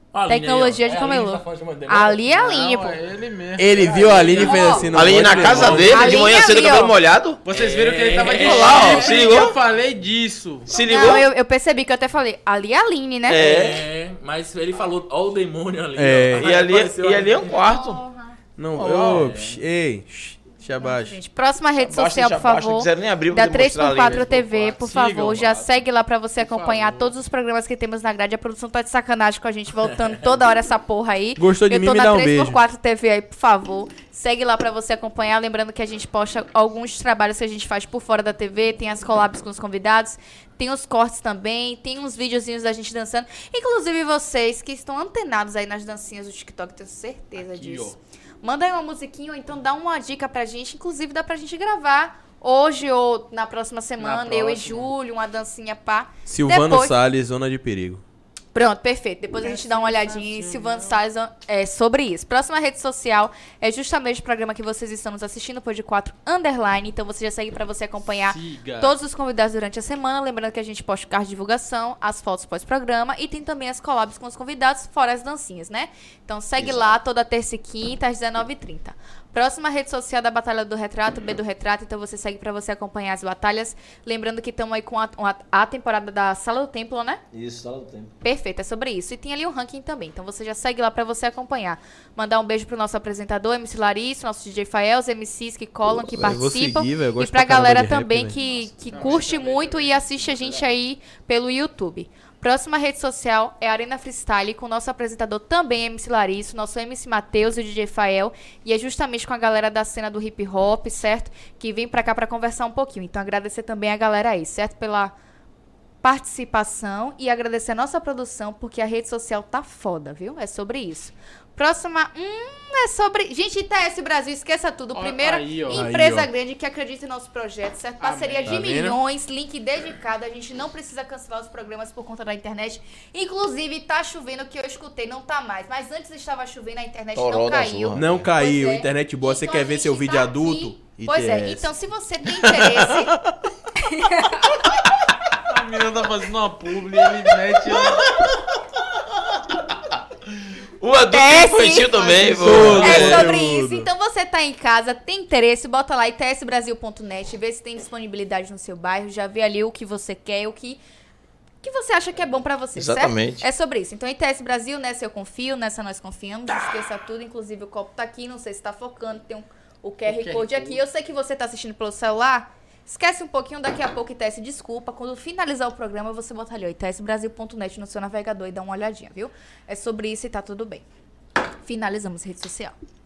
Olha a Aline Tecnologia aí, ó. de É a Aline camelô. que tá falando de uma demônio. Ali é Aline, Não, pô. é ele mesmo. Ele viu a Aline e fez assim, não. Ali pode na ver, casa não. dele, de Ali manhã ali, cedo, ó. cabelo molhado. Vocês viram que ele tava de Olha lá, ó, chifre, se ligou? Eu falei disso. Se ligou? Não, eu, eu percebi que eu até falei, ali é Aline, né? É. É, mas ele falou, ó o demônio ali. É, ó. E ali, Apareceu e ali é um quarto. Porra. Não, Ó. ô, psh, ei, shh, deixa abaixo. Gente, próxima rede social, por Abaixo, não favor. quiseram nem abrir pra Da poder mostrar ali, né? 3x4 TV, por Sigam, favor, já mano. segue lá pra você acompanhar todos os programas que temos na grade. A produção tá de sacanagem com a gente, voltando toda hora essa porra aí. Gostou de Eu mim, tô me na dá um 3x4 TV aí, por favor. Segue lá pra você acompanhar. Lembrando que a gente posta alguns trabalhos que a gente faz por fora da TV. Tem as collabs com os convidados. Tem os cortes também. Tem uns videozinhos da gente dançando. Inclusive vocês que estão antenados aí nas dancinhas do TikTok, tenho certeza disso. Manda aí uma musiquinha ou então dá uma dica pra gente. Inclusive dá pra gente gravar hoje ou na próxima semana, eu e próxima. Júlio, uma dancinha pá. Silvano Depois- Salles, Zona de Perigo. Pronto, perfeito. Depois a gente dá uma olhadinha em Silvano Salles é, sobre isso. Próxima rede social é justamente o programa que vocês estão nos assistindo, Pod 4 Underline. Então você já segue pra você acompanhar Siga. todos os convidados durante a semana. Lembrando que a gente posta o card de divulgação, as fotos pós-programa e tem também as collabs com os convidados, fora as dancinhas, né? Então segue lá toda terça e quinta, às 19h30. Próxima rede social da Batalha do Retrato, B do Retrato, então você segue pra você acompanhar as batalhas. Lembrando que estamos aí com a, uma- a temporada da Sala do Templo, né? Isso, tá do tempo. Perfeito, é sobre isso. E tem ali o ranking também. Então você já segue lá pra você acompanhar. Mandar um beijo pro nosso apresentador, MC Larissa, nosso DJ Fael, os MCs que colam, que Eu vou participam. seguir, velho, eu e gosto pra pra caramba galera de rap, também velho. que, que curte muito e assiste a gente aí pelo YouTube. Próxima rede social é Arena Freestyle, com o nosso apresentador também, MC Larissa, nosso MC Matheus e o DJ Fael. E é justamente com a galera da cena do hip hop, certo? Que vem pra cá pra conversar um pouquinho. Então agradecer também a galera aí, certo? Pela participação e agradecer a nossa produção, porque a rede social tá foda, viu? É sobre isso. Próxima, hum, é sobre. Gente, Itaés Brasil, esqueça tudo. Ó, Primeira aí, ó. empresa Aí, ó. grande que acredita em nosso projeto, certo? Parceria Tá de vendo? milhões, link dedicado. A gente não precisa cancelar os programas por conta da internet. Inclusive, tá chovendo, que eu escutei, não tá mais. Mas antes estava chovendo, a internet não Toró da caiu. Zorra. Não caiu, é. internet boa. Tipo, Você Então quer a ver gente seu tá vídeo aqui. adulto? Pois é, ITS. então se você tem interesse A menina tá fazendo uma publi, ele mete. O adulto Desce. infantil também, pô. É Conteúdo. sobre isso. Então você tá em casa, tem interesse, bota lá itsbrasil.net, vê se tem disponibilidade no seu bairro, já vê ali o que você quer, o que que você acha que é bom pra você, Exatamente. certo? É sobre isso. Então, ITS Brasil, nessa eu confio, nessa nós confiamos, esqueça tudo, inclusive o copo tá aqui, não sei se tá focando, tem um- o QR QR Code aqui. Eu sei que você tá assistindo pelo celular, esquece um pouquinho, daqui a pouco ITS desculpa, quando finalizar o programa você bota ali, ó, itsbrasil.net no seu navegador e dá uma olhadinha, viu? É sobre isso e tá tudo bem. Finalizamos rede social.